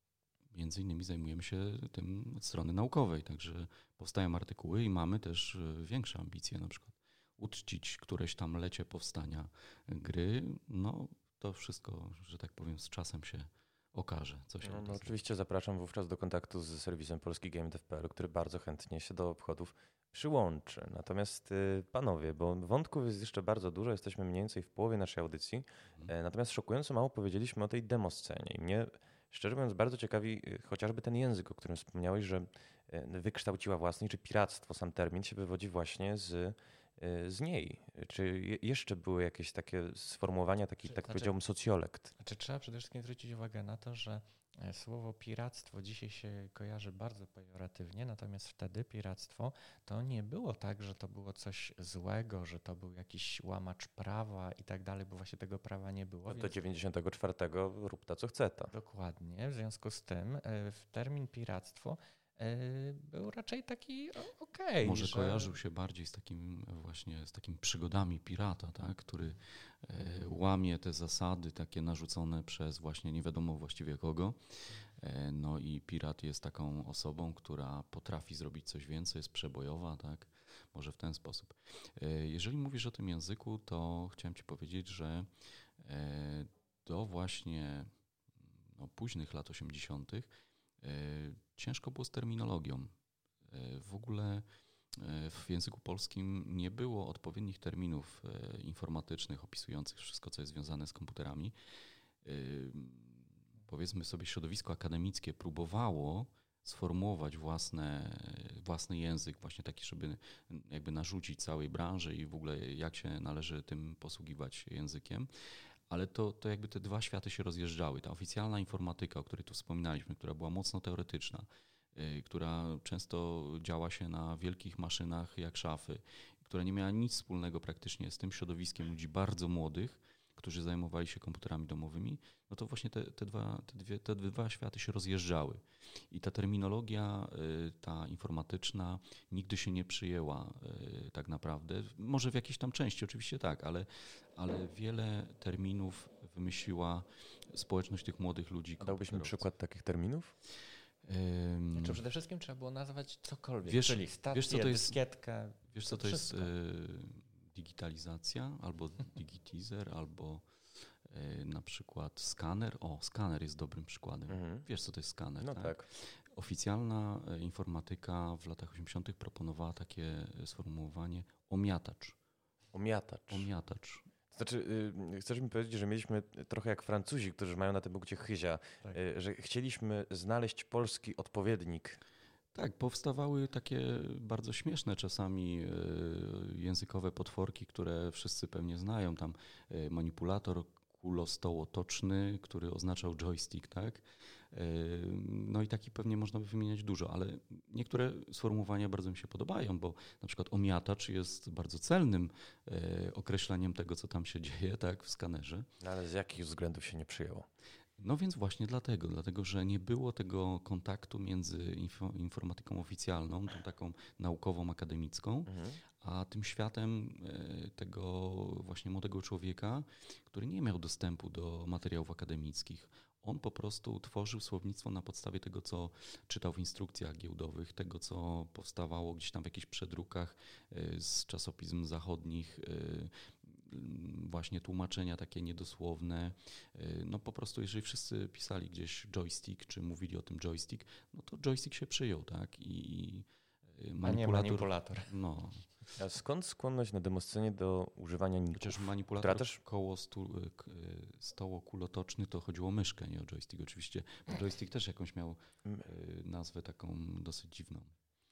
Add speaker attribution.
Speaker 1: E, między innymi zajmujemy się tym od strony naukowej, także powstają artykuły i mamy też y, większe ambicje, na przykład uczcić któreś tam lecie powstania gry. No to wszystko, że tak powiem, z czasem się okaże. Co się
Speaker 2: no, no oczywiście zapraszam wówczas do kontaktu z serwisem Polski Game Dev.pl, który bardzo chętnie się do obchodów przyłączy. Natomiast y, panowie, bo wątków jest jeszcze bardzo dużo, jesteśmy mniej więcej w połowie naszej audycji, mhm. E, natomiast szokująco mało powiedzieliśmy o tej demoscenie i mnie szczerze mówiąc bardzo ciekawi y, chociażby ten język, o którym wspomniałeś, że e, wykształciła własny, czy piractwo, sam termin się wywodzi właśnie z, y, z niej. Czy jeszcze były jakieś takie sformułowania, taki, tak znaczy, powiedziałbym, socjolekt?
Speaker 3: Znaczy, trzeba przede wszystkim zwrócić uwagę na to, że E, słowo piractwo dzisiaj się kojarzy bardzo pejoratywnie, natomiast wtedy piractwo to nie było tak, że to było coś złego, że to był jakiś łamacz prawa i tak dalej, bo właśnie tego prawa nie było.
Speaker 2: No do 94 rób ta co chce ta.
Speaker 3: Dokładnie. W związku z tym e, w termin piractwo e, był raczej taki okej. Okay,
Speaker 1: Może że... kojarzył się bardziej z takim właśnie z takimi przygodami pirata, tak? który E, łamie te zasady takie narzucone przez właśnie nie wiadomo właściwie kogo. E, no i pirat jest taką osobą, która potrafi zrobić coś więcej, jest przebojowa, tak? Może w ten sposób. E, jeżeli mówisz o tym języku, to chciałem Ci powiedzieć, że do właśnie no, późnych lat 80. ciężko było z terminologią. W ogóle E, w języku polskim nie było odpowiednich terminów e, informatycznych opisujących wszystko, co jest związane z komputerami. E, powiedzmy sobie, środowisko akademickie próbowało sformułować własne, własny język, właśnie taki, żeby jakby narzucić całej branży i w ogóle jak się należy tym posługiwać językiem. Ale to, to jakby te dwa światy się rozjeżdżały. Ta oficjalna informatyka, o której tu wspominaliśmy, która była mocno teoretyczna, Y, która często działa się na wielkich maszynach jak szafy, która nie miała nic wspólnego praktycznie z tym środowiskiem ludzi bardzo młodych, którzy zajmowali się komputerami domowymi, no to właśnie te, te, dwa, te, dwie, te dwa światy się rozjeżdżały. I ta terminologia, y, ta informatyczna, nigdy się nie przyjęła y, tak naprawdę. Może w jakiejś tam części, oczywiście tak, ale, ale wiele terminów wymyśliła społeczność tych młodych ludzi.
Speaker 2: A dałbyś mi przykład takich terminów?
Speaker 3: Znaczy przede wszystkim trzeba było nazwać cokolwiek, wiesz, czyli stację, wiesz, co to jest, dyskietkę.
Speaker 1: Wiesz co to wszystko. jest digitalizacja, albo digitizer, albo y, na przykład skaner. O, skaner jest dobrym przykładem. Mhm. Wiesz co to jest skaner,
Speaker 2: no tak? tak.
Speaker 1: Oficjalna e, informatyka w latach 80. proponowała takie sformułowanie omiatacz.
Speaker 2: Omiatacz.
Speaker 1: Omiatacz.
Speaker 2: Znaczy, yy, chcesz mi powiedzieć, że mieliśmy trochę jak Francuzi, którzy mają na tym punkcie chyzia, tak. yy, że chcieliśmy znaleźć polski odpowiednik.
Speaker 1: Tak, powstawały takie bardzo śmieszne czasami yy, językowe potworki, które wszyscy pewnie znają. Tam y, manipulator kulostołotoczny, który oznaczał joystick, tak? No i taki pewnie można by wymieniać dużo, ale niektóre sformułowania bardzo mi się podobają, bo na przykład omiatacz jest bardzo celnym e, określeniem tego, co tam się dzieje tak, w skanerze.
Speaker 2: No ale z jakich względów się nie przyjęło?
Speaker 1: No więc właśnie dlatego, dlatego że nie było tego kontaktu między informatyką oficjalną, tą taką naukową, akademicką, mhm. a tym światem e, tego właśnie młodego człowieka, który nie miał dostępu do materiałów akademickich. On po prostu tworzył słownictwo na podstawie tego, co czytał w instrukcjach giełdowych, tego, co powstawało gdzieś tam w jakichś przedrukach e, z czasopism zachodnich, e, właśnie tłumaczenia takie niedosłowne. E, no po prostu, jeżeli wszyscy pisali gdzieś joystick, czy mówili o tym joystick, no to joystick się przyjął, tak? I
Speaker 3: manipulator. A nie manipulator.
Speaker 1: No,
Speaker 2: a skąd skłonność na demoscenie do używania ników?
Speaker 1: Chociaż manipulator też... koło stu, e, stoło kulotoczny to chodziło o myszkę, nie o joystick oczywiście. Bo joystick też jakąś miał nazwę taką dosyć dziwną.